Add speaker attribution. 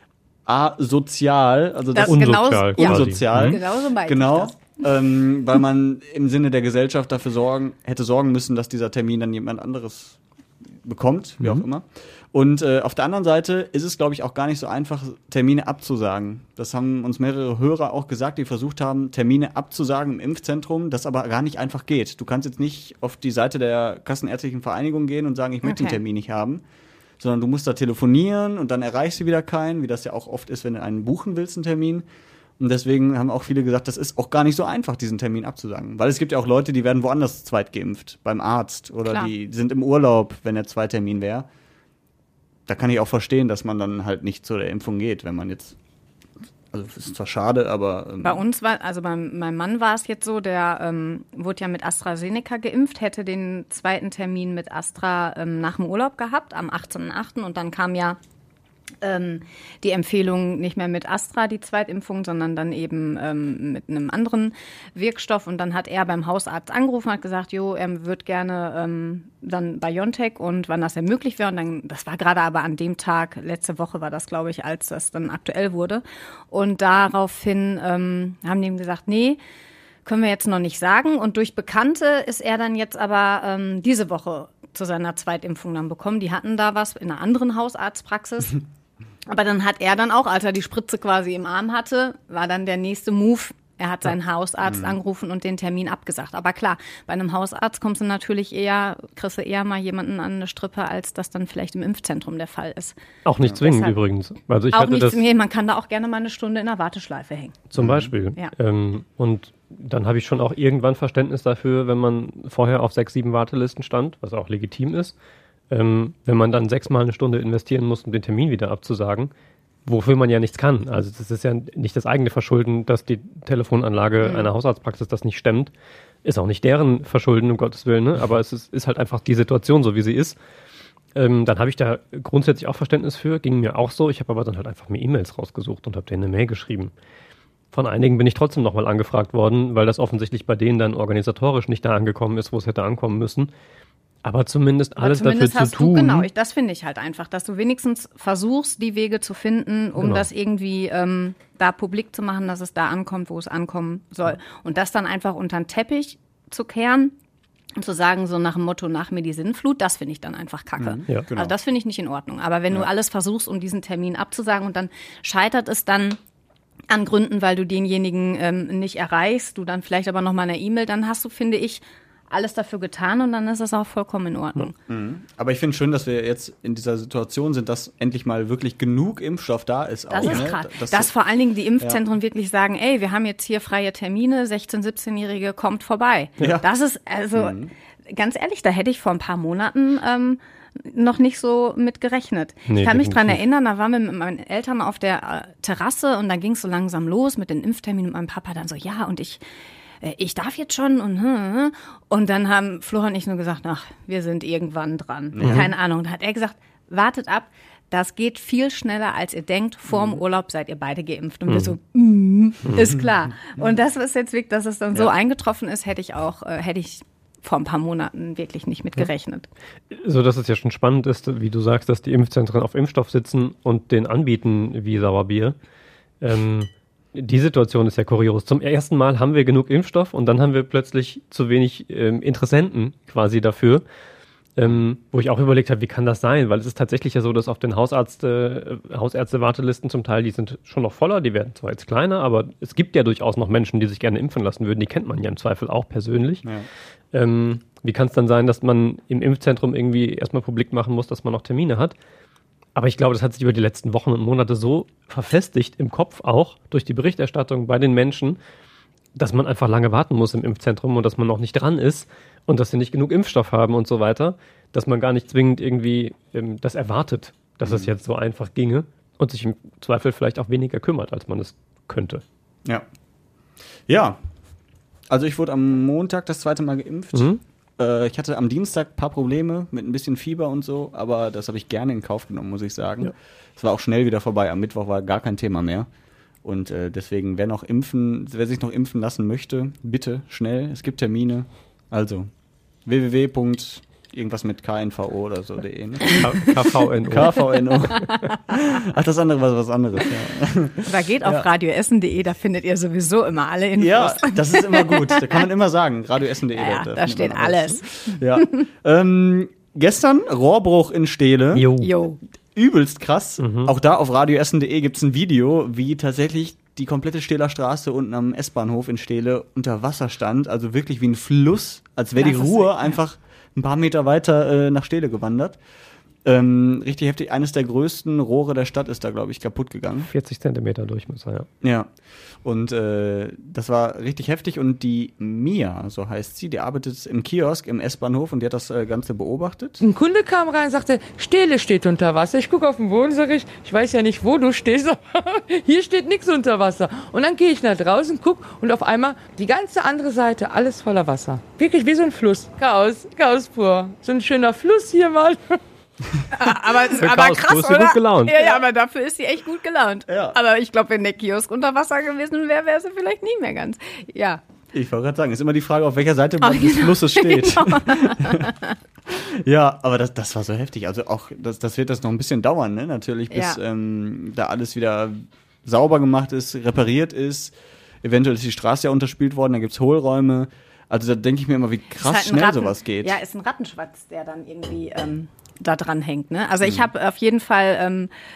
Speaker 1: asozial, also das,
Speaker 2: Das genau-
Speaker 3: Unsozial
Speaker 2: ja.
Speaker 3: quasi.
Speaker 1: unsozial.
Speaker 2: Genauso
Speaker 1: Genau. Ähm, weil man im Sinne der Gesellschaft dafür sorgen, hätte sorgen müssen, dass dieser Termin dann jemand anderes bekommt, wie auch immer. Und äh, auf der anderen Seite ist es, glaube ich, auch gar nicht so einfach, Termine abzusagen. Das haben uns mehrere Hörer auch gesagt, die versucht haben, Termine abzusagen im Impfzentrum, das aber gar nicht einfach geht. Du kannst jetzt nicht auf die Seite der Kassenärztlichen Vereinigung gehen und sagen, ich möchte den
Speaker 2: Okay.
Speaker 1: Termin nicht haben, sondern du musst da telefonieren und dann erreichst du wieder keinen, wie das ja auch oft ist, wenn du einen buchen willst, einen Termin. Und deswegen haben auch viele gesagt, das ist auch gar nicht so einfach, diesen Termin abzusagen. Weil es gibt ja auch Leute, die werden woanders zweitgeimpft, beim Arzt oder
Speaker 2: Klar.
Speaker 1: die sind im Urlaub, wenn der Zweitermin wäre. Da kann ich auch verstehen, dass man dann halt nicht zu der Impfung geht, wenn man jetzt. Also es ist zwar schade, aber. Ähm,
Speaker 2: Bei uns war, also bei meinem Mann war es jetzt so, der ähm, wurde ja mit AstraZeneca geimpft, hätte den zweiten Termin mit Astra ähm, nach dem Urlaub gehabt, am 18.8. Und dann kam ja ähm, die Empfehlung nicht mehr mit Astra, die Zweitimpfung, sondern dann eben ähm, mit einem anderen Wirkstoff. Und dann hat er beim Hausarzt angerufen, hat gesagt, jo, er wird gerne ähm, dann BioNTech und wann das denn möglich wäre. Und dann, das war gerade aber an dem Tag, letzte Woche war das, glaube ich, als das dann aktuell wurde. Und daraufhin ähm, haben die ihm gesagt, nee, können wir jetzt noch nicht sagen. Und durch Bekannte ist er dann jetzt aber ähm, diese Woche zu seiner Zweitimpfung dann bekommen. Die hatten da was in einer anderen Hausarztpraxis. aber dann hat er dann auch, als er die Spritze quasi im Arm hatte, war dann der nächste Move. Er hat seinen Hausarzt angerufen und den Termin abgesagt. Aber klar, bei einem Hausarzt kommst du natürlich eher, kriegst du eher mal jemanden an eine Strippe, als das dann vielleicht im Impfzentrum der Fall ist.
Speaker 3: Auch nicht zwingend
Speaker 2: Deshalb-
Speaker 3: übrigens. Also ich
Speaker 2: auch
Speaker 3: hatte
Speaker 2: nicht,
Speaker 3: das
Speaker 2: nee, man kann da auch gerne mal eine Stunde in der Warteschleife hängen.
Speaker 3: zum Beispiel.
Speaker 2: Ja.
Speaker 3: Ähm, und dann habe ich schon auch irgendwann Verständnis dafür, wenn man vorher auf sechs, sieben Wartelisten stand, was auch legitim ist. Ähm, wenn man dann sechsmal eine Stunde investieren muss, um den Termin wieder abzusagen, wofür man ja nichts kann. Also das ist ja nicht das eigene Verschulden, dass die Telefonanlage
Speaker 2: Mhm.
Speaker 3: einer Hausarztpraxis das nicht stemmt. Ist auch nicht deren Verschulden, um Gottes Willen, ne? aber es ist, ist halt einfach die Situation so, wie sie ist. Ähm, dann habe ich da grundsätzlich auch Verständnis für, ging mir auch so. Ich habe aber dann halt einfach mir E-Mails rausgesucht und habe denen eine Mail geschrieben. Von einigen bin ich trotzdem nochmal angefragt worden, weil das offensichtlich bei denen dann organisatorisch nicht da angekommen ist, wo es hätte ankommen müssen. Aber zumindest
Speaker 2: Aber
Speaker 3: alles
Speaker 2: zumindest
Speaker 3: dafür
Speaker 2: hast
Speaker 3: zu tun.
Speaker 2: Du, genau, ich, das finde ich halt einfach, dass du wenigstens versuchst, die Wege zu finden, um
Speaker 3: Genau.
Speaker 2: das irgendwie ähm, da publik zu machen, dass es da ankommt, wo es ankommen soll. Und das dann einfach unter den Teppich zu kehren und zu sagen, so nach dem Motto, nach mir die Sinnflut, das finde ich dann einfach kacke.
Speaker 3: Ja.
Speaker 1: Genau.
Speaker 2: Also das finde ich nicht in Ordnung. Aber wenn du alles versuchst, um diesen Termin abzusagen und dann scheitert es dann an Gründen, weil du denjenigen ähm, nicht erreichst, du dann vielleicht aber noch mal eine E-Mail, dann hast du, finde ich, alles dafür getan und dann ist das auch vollkommen in Ordnung.
Speaker 1: aber ich finde schön, dass wir jetzt in dieser Situation sind, dass endlich mal wirklich genug Impfstoff da ist.
Speaker 2: Das
Speaker 1: auch,
Speaker 2: ist
Speaker 1: ne?
Speaker 2: krass.
Speaker 1: Das-
Speaker 2: Dass vor allen Dingen die Impfzentren wirklich sagen, ey, wir haben jetzt hier freie Termine, 16-, 17-Jährige kommt vorbei.
Speaker 1: Ja.
Speaker 2: Das ist, also, ganz ehrlich, da hätte ich vor ein paar Monaten ähm, noch nicht so mit gerechnet.
Speaker 3: Nee,
Speaker 2: ich kann mich dran
Speaker 3: definitiv.
Speaker 2: erinnern, da waren wir mit meinen Eltern auf der äh, Terrasse und da ging es so langsam los mit den Impfterminen und mein Papa dann so, ja, und ich ich darf jetzt schon und hm, und dann haben Flora und ich nur gesagt, ach, wir sind irgendwann dran. Keine Ahnung. Da hat er gesagt, wartet ab, das geht viel schneller, als ihr denkt. Vor dem Urlaub seid ihr beide geimpft. Und wir so, mm, ist klar. Und das ist jetzt wirklich, dass es dann so eingetroffen ist, hätte ich auch, äh, hätte ich vor ein paar Monaten wirklich nicht mit gerechnet.
Speaker 3: So dass es ja schon spannend ist, wie du sagst, dass die Impfzentren auf Impfstoff sitzen und den anbieten wie Sauerbier. Ähm, die Situation ist ja kurios. Zum ersten Mal haben wir genug Impfstoff und dann haben wir plötzlich zu wenig ähm, Interessenten quasi dafür. Ähm, wo ich auch überlegt habe, wie kann das sein? Weil es ist tatsächlich ja so, dass auf den Hausarzt, äh, Hausärzte-Wartelisten zum Teil, die sind schon noch voller, die werden zwar jetzt kleiner, aber es gibt ja durchaus noch Menschen, die sich gerne impfen lassen würden. Die kennt man ja im Zweifel auch persönlich.
Speaker 1: Ja.
Speaker 3: Ähm, wie kann es dann sein, dass man im Impfzentrum irgendwie erstmal publik machen muss, dass man noch Termine hat? Aber ich glaube, das hat sich über die letzten Wochen und Monate so verfestigt im Kopf auch durch die Berichterstattung bei den Menschen, dass man einfach lange warten muss im Impfzentrum und dass man noch nicht dran ist und dass sie nicht genug Impfstoff haben und so weiter, dass man gar nicht zwingend irgendwie ähm, das erwartet, dass es jetzt so einfach ginge und sich im Zweifel vielleicht auch weniger kümmert, als man es könnte.
Speaker 1: Ja. Ja. Also ich wurde am Montag das zweite Mal geimpft.
Speaker 3: Mhm.
Speaker 1: Äh, ich hatte am Dienstag ein paar Probleme mit ein bisschen Fieber und so, aber das habe ich gerne in Kauf genommen, muss ich sagen.
Speaker 3: Ja.
Speaker 1: Es war auch schnell wieder vorbei. Am Mittwoch war gar kein Thema mehr. Und äh, deswegen, wer noch impfen, wer sich noch impfen lassen möchte, bitte schnell. Es gibt Termine. Also www. Irgendwas mit KNVO oder so de. Ne?
Speaker 3: KVNO.
Speaker 1: KVNO. Ach, das andere war was anderes. Ja.
Speaker 2: Da geht auf
Speaker 1: Ja.
Speaker 2: radioessen.de, da findet ihr sowieso immer alle Infos.
Speaker 1: Ja, das ist immer gut. Da kann man immer sagen, radioessen.de.
Speaker 2: Ja, da
Speaker 1: findet
Speaker 2: steht alles.
Speaker 1: Ja. ähm, gestern Rohrbruch in Stele.
Speaker 3: Jo.
Speaker 2: Jo.
Speaker 1: Übelst krass.
Speaker 3: Mhm.
Speaker 1: Auch da auf radioessen.de gibt es ein Video, wie tatsächlich die komplette Stehler Straße unten am S-Bahnhof in Stele unter Wasser stand. Also wirklich wie ein Fluss, als wäre die Ruhr
Speaker 2: ja.
Speaker 1: Ein paar Meter weiter äh, nach Stele gewandert. Ähm, richtig heftig. Eines der größten Rohre der Stadt ist da, glaube ich, kaputt gegangen.
Speaker 3: 40 Zentimeter Durchmesser, ja.
Speaker 1: Ja, und äh, das war richtig heftig und die Mia, so heißt sie, die arbeitet im Kiosk im S-Bahnhof und die hat das äh, Ganze beobachtet.
Speaker 4: Ein Kunde kam rein und sagte, Stele steht unter Wasser. Ich gucke auf den Boden, sage ich, ich weiß ja nicht, wo du stehst, aber hier steht nichts unter Wasser. Und dann gehe ich nach draußen, guck und auf einmal die ganze andere Seite, alles voller Wasser. Wirklich wie so ein Fluss. Chaos, Chaos pur. So ein schöner Fluss hier mal.
Speaker 2: Aber, aber krass, oder?
Speaker 3: gut gelaunt.
Speaker 2: Ja, ja, aber dafür ist sie echt gut gelaunt.
Speaker 1: Ja.
Speaker 2: Aber ich glaube, wenn der Kiosk unter Wasser gewesen wäre, wäre sie vielleicht nicht mehr ganz. Ja.
Speaker 1: Ich wollte gerade sagen, ist immer die Frage, auf welcher Seite
Speaker 2: Ah,
Speaker 1: des
Speaker 2: genau.
Speaker 1: Flusses steht.
Speaker 2: Genau.
Speaker 1: ja, aber das, das war so heftig. Also auch, das, das wird das noch ein bisschen dauern, ne? Natürlich, bis
Speaker 2: Ja.
Speaker 1: ähm, da alles wieder sauber gemacht ist, repariert ist. Eventuell ist die Straße ja unterspült worden, da gibt's Hohlräume. Also da denke ich mir immer, wie krass
Speaker 2: halt
Speaker 1: schnell
Speaker 2: Ratten-
Speaker 1: sowas geht.
Speaker 2: Ja, ist ein Rattenschwanz, der dann irgendwie ähm, da dran hängt. Ne? Also
Speaker 1: Mhm.
Speaker 2: ich habe auf jeden Fall ähm,